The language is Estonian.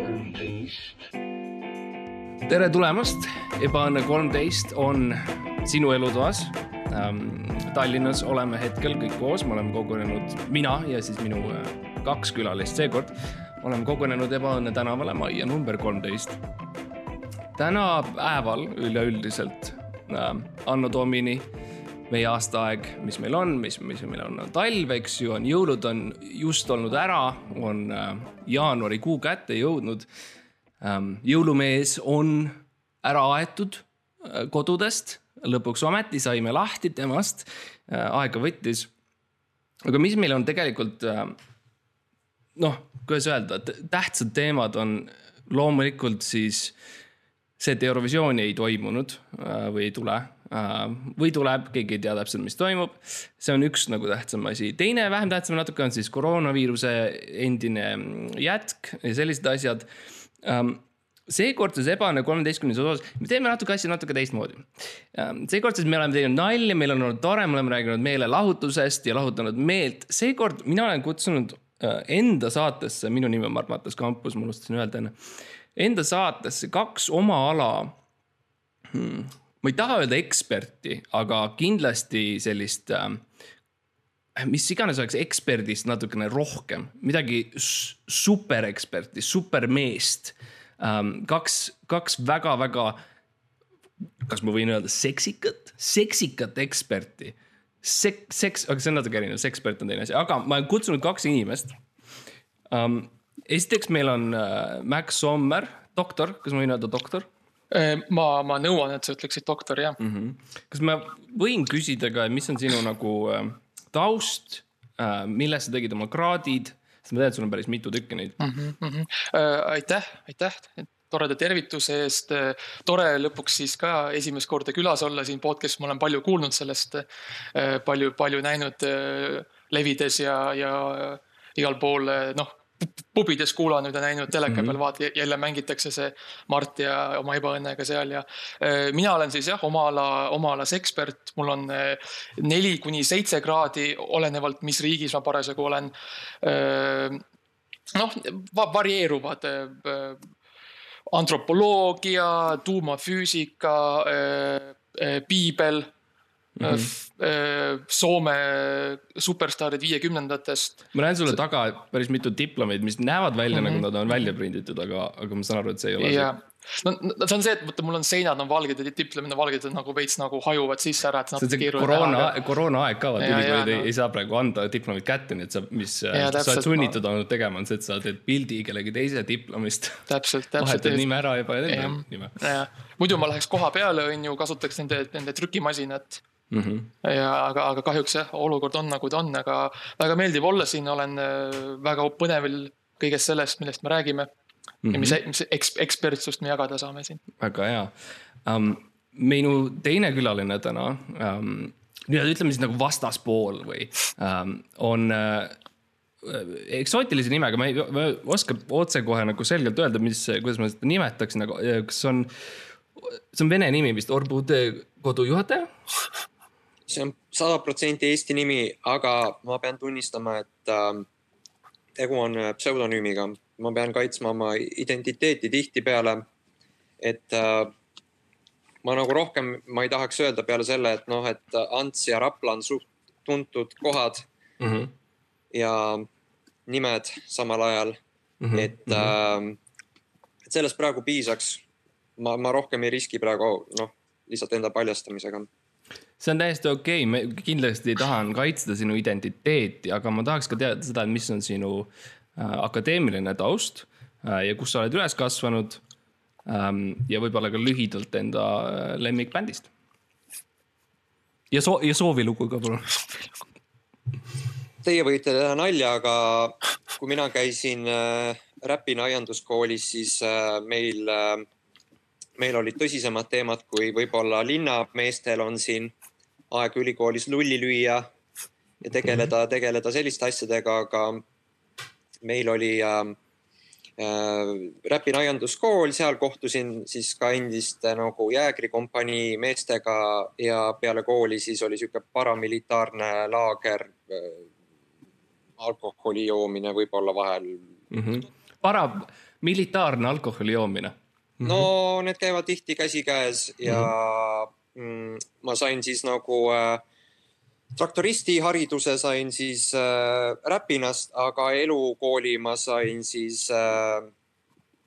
tere tulemast, Ebaõnne kolmteist on sinu elutoas ähm,. Tallinnas oleme hetkel kõik koos, me oleme kogunenud, mina ja siis minu äh, kaks külalist seekord oleme kogunenud Ebaõnne tänavale majja number kolmteist. tänapäeval üleüldiselt äh, Anno Domini, meie aastaaeg, mis meil on, mis, mis meil on, on talv, eks ju, on jõulud on just olnud ära, on äh, jaanuarikuu kätte jõudnud. Ähm, jõulumees on ära aetud äh, kodudest, lõpuks ometi saime lahti temast, aega võttis. aga mis meil on tegelikult äh, noh, kuidas öelda, tähtsad teemad on loomulikult siis see, et Eurovisiooni ei toimunud äh, või ei tule äh, või tuleb, keegi ei tea täpselt, mis toimub. see on üks nagu tähtsam asi, teine vähem tähtsam natuke on siis koroonaviiruse endine jätk ja sellised asjad ähm, seekordses Ebane kolmeteistkümnes osas me teeme natuke asju natuke teistmoodi. seekordses me oleme teinud nalja, meil on olnud tore, me oleme rääkinud meelelahutusest ja lahutanud meelt. seekord mina olen kutsunud äh, enda saatesse, minu nimi on Mart-Mattas Kampus, ma unustasin öelda enne. Enda saatesse kaks oma ala hmm,, ma ei taha öelda eksperti, aga kindlasti sellist äh, mis iganes oleks eksperdist natukene rohkem, midagi supereksperti, supermeest um,. kaks, kaks väga-väga, kas ma võin öelda seksikat, seksikat eksperti. Sek-, seks, aga see on natuke erinev, sekspert on teine asi, aga ma olen kutsunud kaks inimest um,. esiteks meil on uh, Max Sommer, doktor, kas ma võin öelda doktor? ma, ma nõuan, et sa ütleksid doktor jah mm. Mhm. kas ma võin küsida ka, mis on sinu nagu äh, taust äh,, milles sa tegid oma kraadid, sest ma tean, et sul on päris mitu tükki neid. -hmm. Mm -hmm. aitäh, aitäh toreda tervituse eest. tore lõpuks siis ka esimest korda külas olla siin podcast'is, ma olen palju kuulnud sellest. palju, palju näinud levides ja, ja igal pool noh, pubides kuulanud ja näinud teleka peal, vaata jälle mängitakse see Mart ja oma ebaõnnega seal ja. mina olen siis jah, oma ala, oma alas ekspert, mul on äh, neli kuni seitse kraadi, olenevalt, mis riigis ma parasjagu olen. Noh, varieeruvad äh, antropoloogia, tuumafüüsika, piibel mm, -hmm. Soome superstaarid viiekümnendatest. ma näen sulle taga päris mitu diplomeid, mis näevad välja mm -hmm. nagu nad on välja prinditud, aga, aga ma saan aru, et see ei ole ja, no no see on see, et vaata, mul on seinad on valged ja diplomid on valged ja nagu veits nagu hajuvad sisse ära, et see. see on see koroona, koroonaaeg ka, vaata ülikoolid ja, ei, no. ei saa praegu anda diplomit kätte, nii et sa, mis äh, Ja, sa täpselt, oled sunnitud olnud tegema, on see, et sa teed pildi kellegi teise diplomist. täpselt, täpselt. vahetad nime ära ja paned enda nime muidu ma läheks koha peale, on ju, kasutaks nende, nende trükimasinat mm. -hmm. ja aga, aga kahjuks jah, olukord on nagu ta on, aga väga meeldiv olla siin, olen äh, väga põnevil kõigest sellest, millest me räägime mm. -hmm. ja mis, mis eks, ekspertsust me jagada saame siin. väga hea um,. minu teine külaline täna um,, nii-öelda ütleme siis nagu vastaspool või um, on uh, eksootilise nimega, ma ei ma oska otsekohe nagu selgelt öelda, mis, kuidas ma seda nimetaksin, aga äh, kas on, see on vene nimi vist, Orbude kodujuhataja? See on sada protsenti Eesti nimi, aga ma pean tunnistama, et äh, tegu on äh, pseudonüümiga. ma pean kaitsma oma identiteeti tihtipeale. et äh, ma nagu rohkem, ma ei tahaks öelda peale selle, et noh, et Ants ja Rapla on suht tuntud kohad Mm -hmm. ja nimed samal ajal mm. -hmm. et äh,, et sellest praegu piisaks. ma, ma rohkem ei riski praegu noh, lihtsalt enda paljastamisega see on täiesti okei okay., me kindlasti tahan kaitsta sinu identiteeti, aga ma tahaks ka teada seda, et mis on sinu äh, akadeemiline taust äh, ja kus sa oled üles kasvanud ähm,. ja võib-olla ka lühidalt enda äh, lemmikbändist. ja soo-, ja soovilugu ka palun. Teie võite teha nalja, aga kui mina käisin äh, Räpina aianduskoolis, siis äh, meil äh,, meil olid tõsisemad teemad, kui võib-olla linnameestel on siin aeg ülikoolis lulli lüüa ja tegeleda, tegeleda selliste asjadega, aga meil oli äh, äh, Räpina aianduskool, seal kohtusin siis ka endiste nagu jäägrikompanii meestega ja peale kooli siis oli sihuke paramilitaarne laager äh, alkoholi joomine võib-olla vahel mm. -hmm. para, militaarne alkoholi joomine mm. -hmm. no need käivad tihti käsikäes ja mm, -hmm. Ma sain siis nagu äh, traktoristi hariduse sain siis äh, Räpinast, aga elukooli ma sain siis äh,